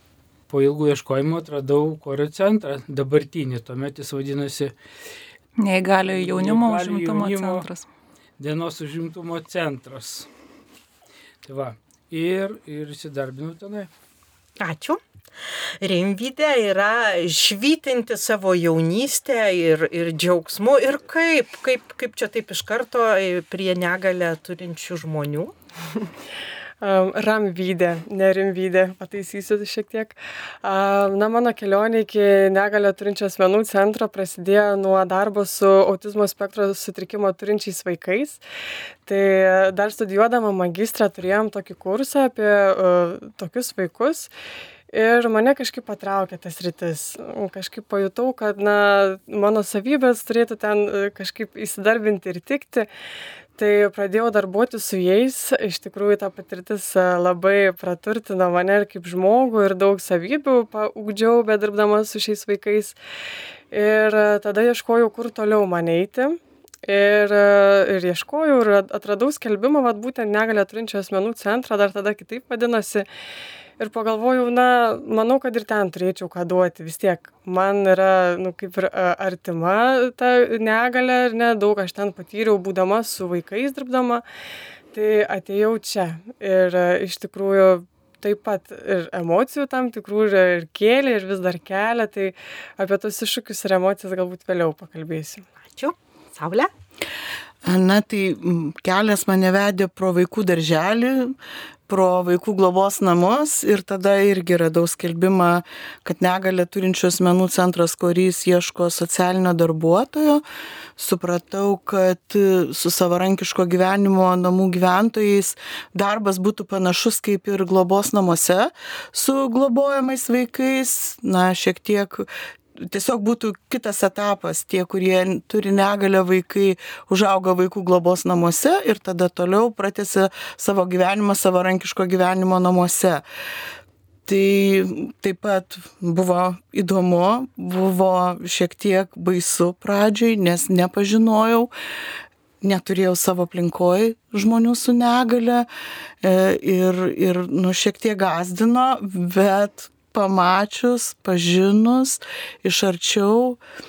po ilgų ieškojimų atradau korio centrą, dabartinį, tuomet jis vadinasi Neįgaliojo jaunimo užimtumo centras. Dienos užimtumo centras. Tai va, ir, ir įsidarbinau tenai. Ačiū. Rimvidė yra švytinti savo jaunystę ir, ir džiaugsmu. Ir kaip, kaip, kaip čia taip iš karto prie negalę turinčių žmonių? Ramvydė, nerimvydė, pataisysiu šiek tiek. Na, mano kelionė iki negalę turinčio asmenų centro prasidėjo nuo darbo su autizmo spektro sutrikimo turinčiais vaikais. Tai dar studijuodama magistrą turėjom tokį kursą apie uh, tokius vaikus. Ir mane kažkaip patraukė tas rytis. Kažkaip pajutau, kad na, mano savybės turėtų ten kažkaip įsidarbinti ir tikti. Tai pradėjau darbuotis su jais. Iš tikrųjų ta patirtis e, labai praturtino mane ir kaip žmogų ir daug savybių paugdžiau bedirbdama su šiais vaikais. Ir e, tada ieškojau kur toliau man eiti. Ir, e, ir ieškojau ir atradau skelbimą vat būtent negalią turinčių asmenų centrą dar tada kitaip vadinosi ir pagalvojau, na, manau, kad ir ten turėčiau ką duoti. Vis tiek man yra, nu, kaip ir artima ta negalė, ar ne, daug aš ten patyriau, būdama su vaikais dirbdama. Tai atėjau čia ir iš tikrųjų taip pat ir emocijų tam tikrų ir, ir kėlė, ir vis dar kelia, tai apie tos iššūkius ir emocijas galbūt vėliau pakalbėsiu. Ačiū. Saulė? Na, tai kelias mane vedė pro vaikų darželį, pro vaikų globos namus ir tada irgi radau skelbimą, kad negalė turinčių asmenų centras korys ieško socialinio darbuotojo. Supratau, kad su savarankiško gyvenimo namų gyventojais darbas būtų panašus kaip ir globos namuose su globojamais vaikais. Na, šiek tiek tiesiog būtų kitas etapas. Tie, kurie turi negalę vaikai, užauga vaikų globos namuose ir tada toliau pratęsia savo gyvenimą savarankiško gyvenimo namuose. Tai taip pat buvo įdomu, buvo šiek tiek baisu pradžioj, nes nepažinojau, neturėjau savo aplinkoj žmonių su negale e, ir, ir nu, šiek tiek gazdino, bet pamačius, pažinus iš arčiau